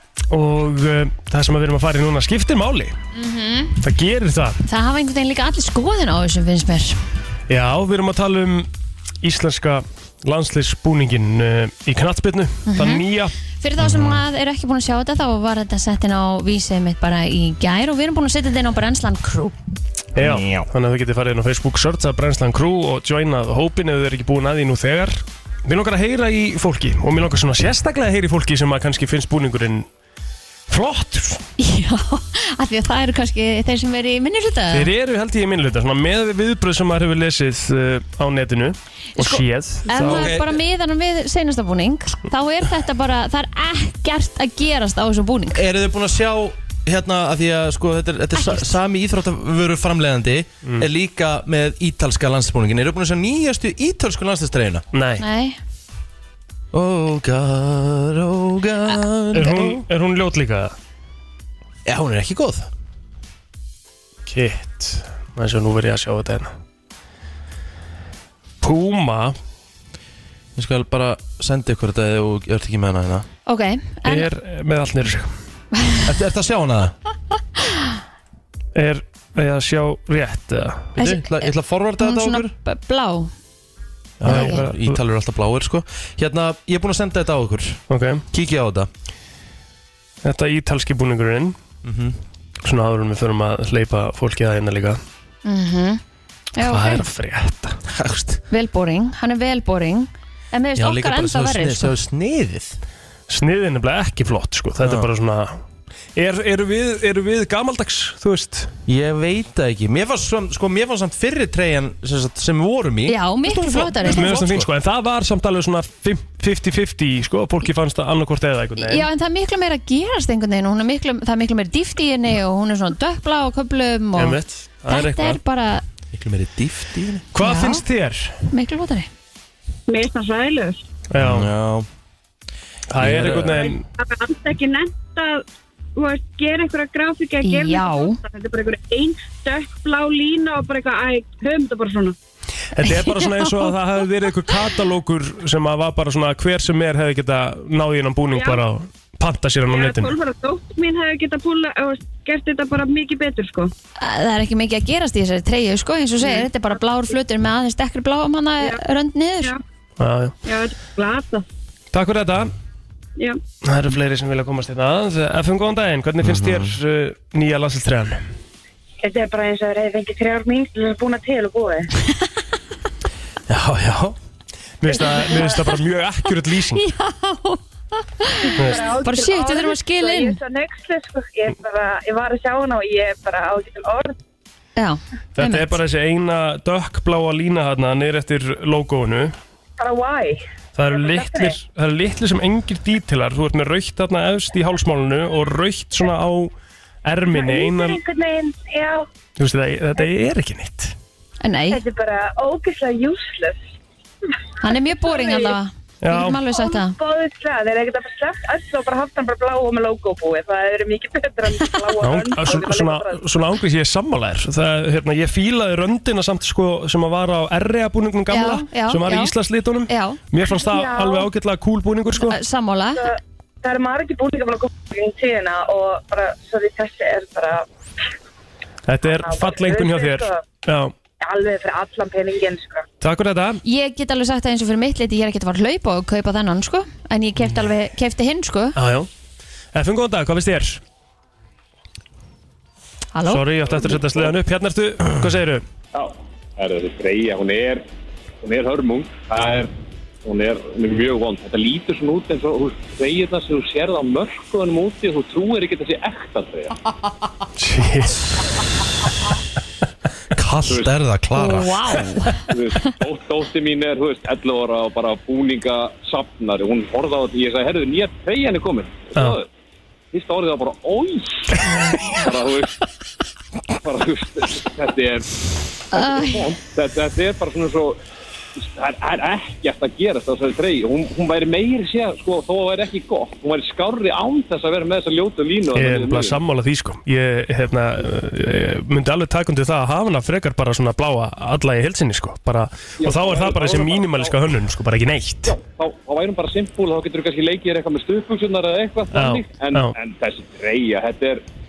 og uh, það sem við erum að fara í núna skiptir máli Það gerir það Það hafa einhvern veginn líka allir skoðin á þessum finnst mér Já, við erum að tala um íslenska landsliðsbúningin uh, í knattbyrnu, það nýja Fyrir þá sem að er ekki búin að sjá þetta þá var þetta sett inn á vísið mitt bara í gær og við erum búin að setja þetta inn á Brennsland Crew Já, þannig að þið getið farið inn á Facebook searcha Brennslan Crew og joinað hópin ef þið eru ekki búin að því nú þegar Mér langar að heyra í fólki og mér langar svona sérstaklega að heyra í fólki sem að kannski finnst búningurinn flott Já, af því að það eru kannski þeir sem eru í minni hluta Þeir eru held ég í minnluta, svona með viðbröð sem maður hefur lesið uh, á netinu og Sko, séð Ef þá- maður bara miðanum við seinasta búning þá er þetta bara, það er ekkert að gerast á þessum búning Eru þið búin að sjá hérna að því að sko þetta er, þetta er sa- sami íþróttavöru framleiðandi Mm. er líka með ítalska landsbúningin Eru þið búin að sjá nýjastu ítalsku landslistreyjuna? Nei, Nei, Oh god, oh god er hún, er hún ljót líka? Já, hún er ekki góð Kitt, þess að nú verið ég að sjá þetta hérna Puma Ég skal bara senda ykkur þetta ef þú ert ekki með hana hérna ok en, er með allt nýrur sig Er þetta að sjá hana það? Er er að sjá rétt eða? Ég Þessi- ætla, ég ætla að forvarta Hún þetta á svona okkur b- blá Já, Nei. já, bara- Ítalir eru alltaf bláir sko Hérna, ég er búin að senda þetta á okkur Ok, Kíkja á þetta Þetta er ítalski búningurinn Mhm. Svona áður en við förum að hleypa fólki það hérna líka Já, Hvað er ok, að frétta? Hægst velbóring, hann er velbóring En mér finnst okkar enda verri sko. svo sniðið Sniðin er nefnilega ekki flott sko Þetta Já. er bara svona er, eru, við, eru við gamaldags, þú veist? Ég veit það ekki Mér fannst, sam- sko, mér fannst samt fyrri treyjan sem, sagt, sem við vorum í Já, miklu flottari Mér finnst flott, það fín sko. sko En það var samt alveg svona fimm- 50-50 sko Fólki fannst það annarkvort eða einhvern Já, veginn en það er miklu meira að gerast einhvern veginn Hún er miklu, það er miklu meira dýft í henni og hún er svona dökkblá á köflum og Einmitt, það Þetta er eitthvað er bara Miklu meiri dýft í henni Hvað Já. finnst þér? miklu flottari Mér finnst það sælur. Já, Já, Ég það er er- einhvern veginn Það er alls ekki nefnt að þú veist, gera einhverja grafíki að gera Já. einhverja flotta. Þetta er bara einhverja ein dökk blá lína og bara eitthvað, æ, höfum þetta bara svona. Þetta er bara svona eins og að það hefði verið einhver katalógur sem að var bara svona hver sem er hefði geta náði innan búning Já. bara og panta sér hann Ég á er netinu 12 ára dótt mín hefði getað púla og gert þetta bara mikið betur, sko. Það er ekki mikið að gerast í þessari treyju sko, eins og segir, Mm. þetta er bara blár flutur með aðeins dekkri bláum hana eh, rönd niður Já. Já, já. Já, þetta er glata. Takk fyrir þetta. Já. Það eru fleiri sem vilja komast hérna aðeins. FM, góðan daginn. Hvernig finnst þér uh, nýja landslistræðan? Þetta er bara eins og það er fengið þrjár mínútur búin að til og búið. Já, já. Mér finnst það, mér finnst það bara mjög akkurat lýsing. Bara shit, við þurfum að skila sko, Ég inn. er svo nöggslega, sko. Ég, er bara, ég var að sjá hana og ég er bara á getum orð. Já, Þetta er bara þessi eina dökkbláa lína hérna niður eftir logoinu. Bara why? Það eru litlir, það eru litlir sem engir dítilar. Þú ert með raukt þarna efst í hálsmálunu og raukt svona á erminni. Þetta Einan, er einhvern veginn, já, þú veist, það, þetta er ekki nýtt. Nei, þetta er bara ógeðslega useless. hann er mjög boring allavega Við getum alveg sagt það Óbóðislega, þeir eru ekkert að fara sleppt öll og bara haft hann bara blá og með logo búið Það eru mikið betra en bláa rönd Áng- og svona- bara svona, leikbröð. svona ángrís ég er sammálaðir það, hérna, ég fílaði röndina samt sko, sem að var á R.E.A. búningnum gamla Já, já, sem var í já. Íslandslitunum Já, mér fannst það Já. alveg ágætlega cool búningur sko. eh, sammála Það eru margir búningar bara góð í tíðina og bara, sorry, þessi er bara þetta er fallengun hjá þér já, alveg fyrir allan peningin, sko takk fyrir þetta Ég get alveg sagt það eins og fyrir mitt liti Ég er ekkert að fara að hlaupa og kaupa þennan sko En ég kefti alveg, kefti hinn sko já, já. FN góðan dag, hvað finnst þér? Halló, sorry, ég átti eftir að setja sleðan upp hérna ertu, hvað segirðu? Já, það er þessi Freyja, hún er, hún er hörmung, það er, hún er, hún er mjög vond. Þetta lítur svona út eins og hún Freyjurna sem þú sérð á mörkunum úti, þú trúir ekki að þetta sé ekta Freyja. Kallt er það, Klara wow Þú veist, dótt, dótti mín er, þú veist, 11 ára og bara búninga safnari, hún horfði á þetta, ég sagði, herðu, nýja Freyjan er komin. Sjáðu, fyrsta orðið var bara, ói, bara, þú veist, bara, þú veist, þetta er, Æ, þetta, þetta er bara svona svo það er ekkert að gera þetta þessari treyju, hún, hún væri meiri sé sko, þó að það væri ekki gott, hún væri skárri án þess að vera með þessa ljótu línu Ég er bara sammála því sko Ég hérna, eh, myndi alveg takundi það að hafa hana frekar bara svona bláa alla í helsinni sko bara, Já, og þá er þá það er- bara þá þessi er það bara- mínimalíska hönnun sko, bara ekki neitt þá, þá væri hún bara simpúl, þá getur þú kannski leikið þér eitthvað með stuðfugsunar eða eitthvað Já, þannig, en, já. en þessi treyja, þetta er